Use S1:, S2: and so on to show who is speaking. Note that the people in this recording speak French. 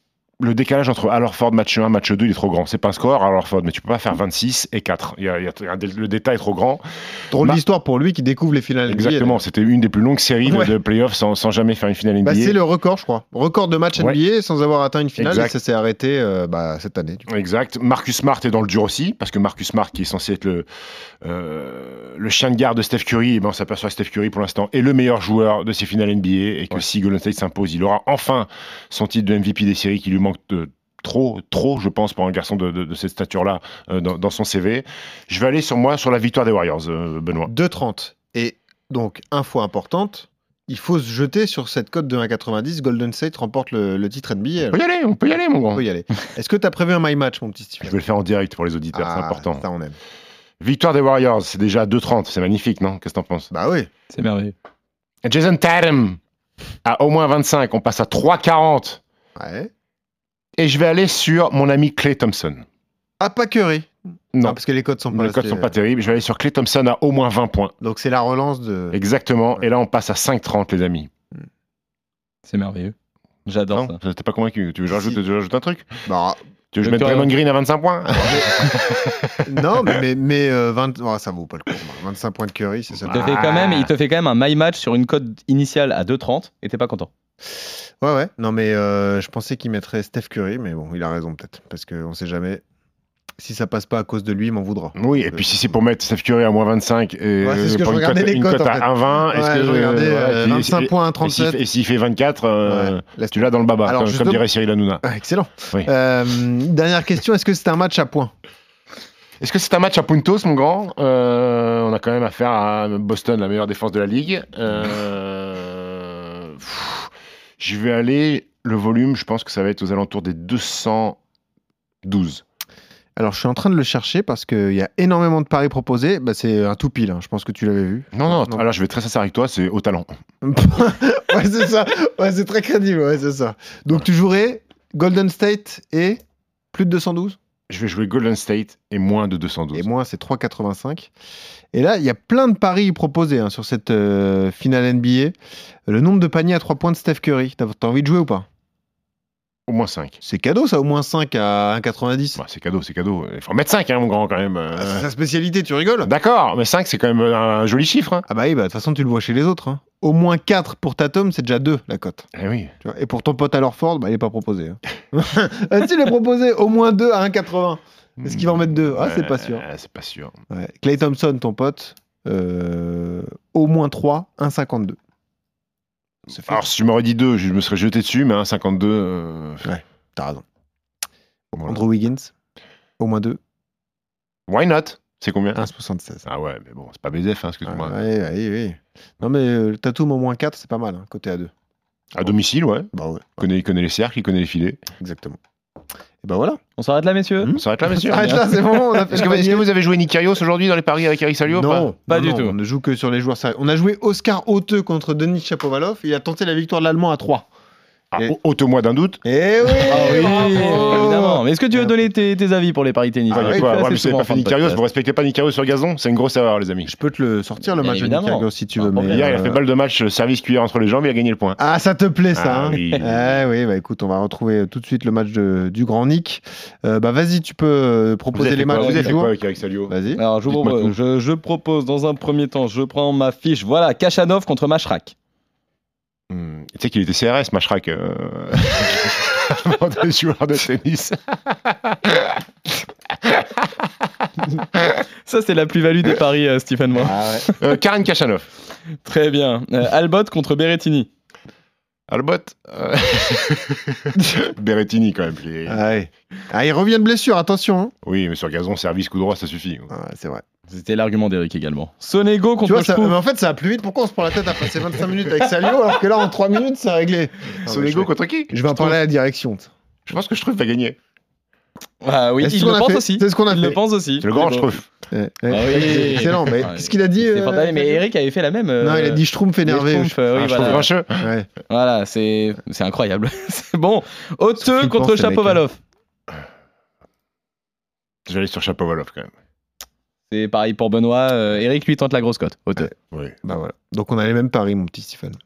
S1: le décalage entre Al Horford match 1, match 2, il est trop grand. C'est pas un score, Al Horford, mais tu peux pas faire 26 et 4. Il y a- il y a- il y a un dé- le détail est trop grand.
S2: Drôle
S1: Bah-
S2: d'histoire pour lui qui découvre les finales. NBA,
S1: Exactement, c'était une des plus longues séries de-
S2: Ouais.
S1: de playoffs sans, sans jamais faire une finale
S2: là.
S1: NBA.
S2: Bah, c'est le record, je crois. Record de match
S1: Ouais.
S2: NBA sans avoir atteint une finale.
S1: Exact.
S2: Et ça s'est arrêté euh, bah, cette année. du coup.
S1: Exact. Marcus Smart est dans le dur aussi, parce que Marcus Smart, qui est censé être le, euh, le chien de garde de Steph Curry, et ben on s'aperçoit que Steph Curry, pour l'instant, est le meilleur joueur de ces finales NBA, et que si Golden State s'impose, il aura enfin son titre de MVP des séries qui lui manque de- trop, trop, je pense, pour un garçon de, de- de cette stature-là euh, dans, dans son CV. Je vais aller sur moi, sur la victoire des Warriors, euh, Benoît.
S2: 2,30. Et donc, info importante il faut se jeter sur cette cote de 1,90. Golden State remporte le, le titre NBA.
S1: On peut y aller, on peut y aller, mon
S2: On
S1: grand.
S2: peut y aller. Est-ce que tu as prévu un my match, mon petit
S1: Je
S2: Steve
S1: vais le faire en direct pour les auditeurs, c'est
S2: Ah,
S1: important.
S2: Ça, on aime.
S1: Victoire des Warriors, c'est déjà à 2,30, c'est magnifique, non Qu'est-ce que t'en penses
S2: Bah oui.
S3: C'est merveilleux.
S1: Jason Tatum à au moins 25, on passe à 3,40.
S2: Ouais.
S1: Et je vais aller sur mon ami Clay Thompson.
S2: Ah, pas Curry.
S1: Non,
S2: Ah, parce que les codes sont pas
S1: les codes
S2: restés.
S1: sont pas terribles. Je vais aller sur Clay Thompson à au moins 20 points.
S2: Donc c'est la relance de.
S1: Exactement. Et là, on passe à 5,30, les amis. Hein
S3: C'est merveilleux. J'adore ça.
S1: Non, t'es pas convaincu. Tu veux que je rajoute,
S2: Si.
S1: tu veux que je rajoute un truc
S2: Bah,
S1: Tu veux que je
S3: Le
S1: mette
S3: cœur-
S1: Draymond Green à 25 points
S2: non, mais, mais, mais, euh, 20... ah, ça vaut pas le coup. 25 points de Curry, c'est ça.
S3: Il te, fait
S1: Ah.
S3: quand même, il te fait quand même un my match sur une cote initiale à 2,30 et t'es pas content.
S2: Ouais, ouais. Non, mais euh, je pensais qu'il mettrait Steph Curry, mais bon, il a raison peut-être. Parce qu'on sait jamais. Si ça passe pas à cause de lui, il m'en voudra.
S1: Oui, et puis si c'est pour mettre Steph Curry à moins 25 et euh,
S2: Ouais, c'est ce que
S1: pour
S2: je
S1: une
S2: regardais
S1: cote-
S2: les
S1: une
S2: cotes,
S1: cote
S2: en
S1: à
S2: fait.
S1: 1,20,
S2: Ouais,
S1: est-ce que
S2: je regardais
S1: voilà,
S2: euh,
S1: et puis-
S2: 25 points à
S1: Et s'il
S2: 37.
S1: fait- et s'il fait 24, euh,
S2: Ouais, laisse
S1: tu l'as dans le baba,
S2: Alors,
S1: comme,
S2: juste
S1: comme
S2: de-
S1: dirait Cyril Hanouna.
S2: Ah, excellent.
S1: Oui.
S2: Euh, dernière question, est-ce que c'est un match à points
S1: Est-ce que c'est un match à Puntos, mon grand Euh, On a quand même affaire à Boston, la meilleure défense de la ligue. Euh, pff, Je vais aller, le volume, je pense que ça va être aux alentours des 212.
S2: Alors je suis en train de le chercher parce qu'il y a énormément de paris proposés. Bah, c'est un tout pile, hein. je pense que tu l'avais vu.
S1: Non, non,
S2: Non.
S1: alors je vais être très sincère avec toi, c'est au talent.
S2: ouais, c'est ça. Ouais, c'est très crédible, ouais, c'est ça. Donc tu jouerais Golden State et plus de 212
S1: Je vais jouer Golden State et moins de 212.
S2: Et moins, c'est 3,85. Et là, il y a plein de paris proposés hein, sur cette euh, finale NBA. Le nombre de paniers à 3 points de Steph Curry, t'as t'as envie de jouer ou pas
S1: Au moins 5.
S2: C'est cadeau ça, au moins 5 à 1,90.
S1: c'est cadeau, c'est cadeau. Il faut en mettre 5, hein, mon grand, quand même.
S2: Ah,
S1: Euh,
S2: C'est sa spécialité, tu rigoles
S1: D'accord, mais 5, c'est quand même un joli chiffre. hein.
S2: Ah bah oui, bah, de toute façon, tu le vois chez les autres. hein. Au moins 4 pour Tatum, c'est déjà 2 la cote.
S1: Eh oui.
S2: tu vois. Et pour ton pote à Lorford, bah, il n'est pas proposé. Hein. Est-il est proposé au moins 2 à 1,80 Est-ce qu'il va en mettre deux Ah, c'est pas sûr.
S1: Euh, c'est pas sûr.
S2: ouais. Clay Thompson, ton pote, euh, au moins 3, 1,52. Ça fait-
S1: Alors, si je m'aurais dit 2, je me serais jeté dessus, mais un 52. euh,
S2: T'as raison.
S1: voilà.
S2: Andrew Wiggins, au moins 2,
S1: Why not C'est combien
S2: 1,76.
S1: Ah ouais, mais bon, c'est pas BZF, hein, excuse-moi.
S2: Ah, ouais, ouais, ouais. Non, mais euh, le Tatum au moins 4, c'est pas mal, hein, côté à 2.
S1: À domicile, ouais.
S2: Bah ouais,
S1: Il connaît, il connaît les cercles, il connaît les filets.
S2: exactement. Et bah voilà.
S3: On s'arrête là, messieurs
S2: Hmm
S1: On s'arrête là, messieurs.
S2: Arrête là, c'est bon, on a fait
S1: Est-ce que,
S2: le
S1: est-ce que
S2: panier.
S1: vous avez joué Nikarios aujourd'hui dans les paris avec Eric Salio
S2: non,
S1: ou
S3: pas du
S2: non,
S3: tout.
S2: On ne joue que sur les joueurs sérieux. On a joué Oscar Hauteux contre Denis Chapovalov. Il a tenté la victoire de l'Allemand à 3.
S1: pas
S2: Et-
S1: Ah, Ôte-moi d'un doute.
S2: Eh oui,
S3: Ah
S2: bravo
S3: évidemment. Mais est-ce que tu veux donner tes, tes avis pour les paris tennis
S1: Ah,
S3: Parce
S1: il y a
S3: que
S1: quoi
S3: ça,
S1: Ouais,
S3: c'est
S1: mais c'est
S3: souvent
S1: pas
S3: en fin
S1: fait
S3: de
S1: Nikarios,
S3: podcast.
S1: vous respectez pas Nikarios sur gazon C'est une grosse erreur, les amis.
S2: Je peux te le sortir le
S3: Bien
S2: match de
S3: évidemment.
S2: Nicaragua si tu
S3: Pas
S2: veux.
S3: de
S2: mais,
S3: problème.
S1: Hier, il a
S2: euh,
S1: fait balle de match, euh, service cuillère entre les jambes, il a gagné le point.
S2: Ah, ça te plaît ça.
S1: Ah
S2: hein
S1: oui.
S2: Eh oui, bah écoute, on va retrouver tout de suite le match de- du grand Nick. Euh, bah vas-y, tu peux euh,
S1: Vous
S2: proposer
S1: avez
S2: les
S1: fait quoi-
S2: matchs
S1: vous
S2: du
S1: avez fait
S2: jour.
S1: quoi avec Eric Salio
S2: Vas-y.
S3: Alors, je, vous
S1: Dites-moi
S3: propose- je- je propose dans un premier temps, je prends ma fiche. Voilà, Kachanov contre Machrak.
S1: Hmm, Tu sais qu'il était CRS, Machrak. Euh... avant d'être joueur de tennis.
S3: Ça, c'est la plus-value des paris, euh, Stephen. Moi.
S2: Ah ouais.
S1: Euh, Karen Kachanov.
S3: Très bien. Euh, Albot contre Berrettini.
S1: Albot. euh, Berrettini, quand même. qui est-
S2: Ah ouais. Ah, il revient de blessure, attention. hein.
S1: Oui, mais sur gazon, service, coup droit, ça suffit.
S2: Ah, c'est vrai.
S3: C'était l'argument d'Eric également. Sonego
S2: Tu vois,
S3: contre
S2: ça-
S3: Struve.
S2: mais en fait, ça va plus vite. Pourquoi on se prend la tête après ces 25 minutes avec Salio alors que là, en 3 minutes, c'est réglé Non, mais je
S1: Sonego
S2: vais-
S1: contre qui
S2: Je vais en parler à la direction.
S1: Je pense que je trouve va gagner.
S3: Ah oui,
S2: Est-ce
S3: il
S2: qu'on
S3: le
S2: a
S3: pense
S2: fait
S3: aussi.
S2: C'est ce qu'on a
S3: Il
S2: fait.
S3: le pense aussi.
S1: C'est le grand, je trouve.
S2: Ouais,
S3: Ah
S2: ouais,
S3: oui.
S2: c'est Excellent, mais
S3: Ah oui.
S2: qu'est-ce qu'il a dit
S3: C'est
S2: euh,
S3: fantastique, mais Eric avait fait la même. euh,
S2: Non, il a dit Schtroumpf
S3: les
S2: énervé.
S3: Schtroumpfs, euh, oui,
S1: Ah, je trouve
S3: voilà.
S1: grincheux.
S2: Ouais.
S3: Voilà, c'est c'est incroyable. c'est bon. Oteux
S2: flippants,
S3: contre
S2: ces mecs,
S3: Chapovalov.
S1: Je vais aller sur Chapovalov quand même.
S3: C'est pareil pour Benoît. Euh, Eric lui tente la grosse cote. Oteux.
S1: Oui.
S2: Bah voilà. Donc on a les mêmes paris, mon petit Stephen.